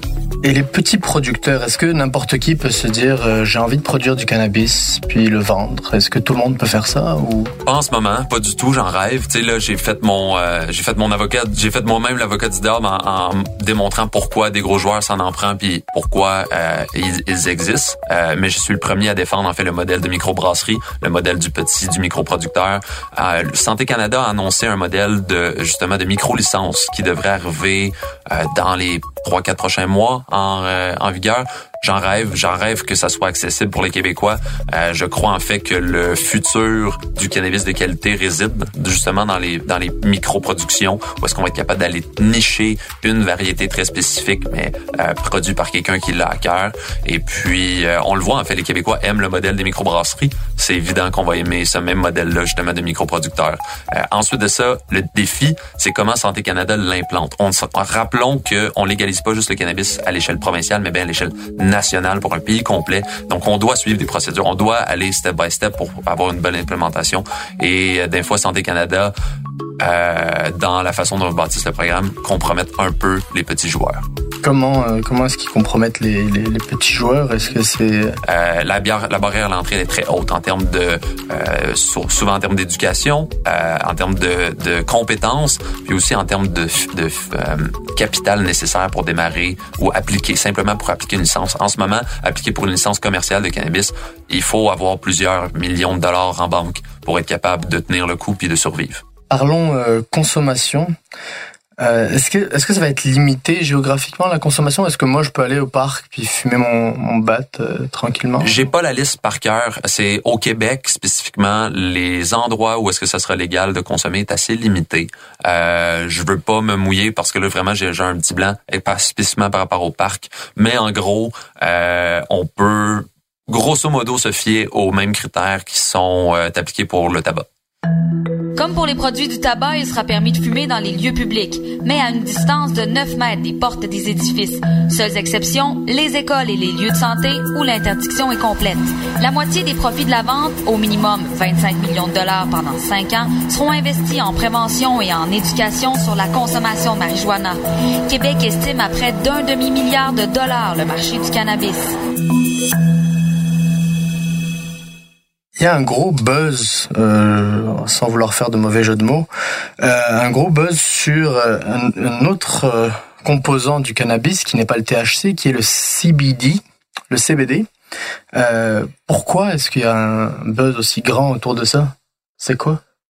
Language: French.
Et les petits producteurs, est-ce que n'importe qui peut se dire euh, j'ai envie de produire du cannabis puis le vendre? Est-ce que tout le monde peut faire ça ou? En ce moment, pas du tout. J'en rêve. Tu sais là, j'ai fait mon, euh, j'ai fait mon avocat, j'ai fait moi-même l'avocat du diable en, démontrant pourquoi des gros joueurs s'en en prennent puis pourquoi euh, ils, ils, existent. Euh, mais je suis le premier à défendre en fait le modèle de microbrasserie, le modèle du petit, du microproducteur. Euh, Santé Canada a annoncé un modèle de justement de micro licence qui devrait arriver dans les trois quatre prochains mois en, euh, en vigueur. J'en rêve, j'en rêve que ça soit accessible pour les Québécois. Euh, je crois en fait que le futur du cannabis de qualité réside justement dans les dans les micro-productions où est-ce qu'on va être capable d'aller nicher une variété très spécifique mais euh, produit par quelqu'un qui l'a à cœur. Et puis euh, on le voit en fait, les Québécois aiment le modèle des microbrasseries. C'est évident qu'on va aimer ce même modèle-là justement de microproducteurs. Euh, ensuite de ça, le défi, c'est comment Santé Canada l'implante. On rappelons que on légalise pas juste le cannabis à l'échelle provinciale, mais bien à l'échelle nationale pour un pays complet. Donc, on doit suivre des procédures. On doit aller step by step pour avoir une bonne implémentation. Et euh, Santé Canada, euh, dans la façon dont on bâtisse le programme, compromettent un peu les petits joueurs. Comment euh, comment est-ce qu'ils compromettent les, les, les, petits joueurs? Est-ce que c'est euh, la, la barrière à l'entrée est très haute en termes de euh, souvent en termes d'éducation, euh, en termes de, de compétences, puis aussi en termes de, de euh, capital nécessaire pour démarrer ou appliquer simplement pour appliquer une licence. En ce moment, appliquer pour une licence commerciale de cannabis, il faut avoir plusieurs millions de dollars en banque pour être capable de tenir le coup puis de survivre. Parlons euh, consommation. Euh, est-ce que est-ce que ça va être limité géographiquement la consommation? Est-ce que moi je peux aller au parc puis fumer mon, mon bat euh, tranquillement? J'ai pas la liste par cœur. C'est au Québec spécifiquement les endroits où est-ce que ça sera légal de consommer est assez limité. Euh, je veux pas me mouiller parce que là vraiment j'ai un petit blanc et pas spécifiquement par rapport au parc. Mais en gros, euh, on peut grosso modo se fier aux mêmes critères qui sont euh, appliqués pour le tabac. Comme pour les produits du tabac, il sera permis de fumer dans les lieux publics, mais à une distance de 9 mètres des portes des édifices. Seules exceptions, les écoles et les lieux de santé où l'interdiction est complète. La moitié des profits de la vente, au minimum 25 millions de dollars pendant 5 ans, seront investis en prévention et en éducation sur la consommation de marijuana. Québec estime à près d'un demi-milliard de dollars le marché du cannabis. Il y a un gros buzz, euh, sans vouloir faire de mauvais jeu de mots, euh, un gros buzz sur euh, un, autre composant du cannabis qui n'est pas le THC, qui est le CBD, le CBD. Pourquoi est-ce qu'il y a un buzz aussi grand autour de ça? C'est quoi?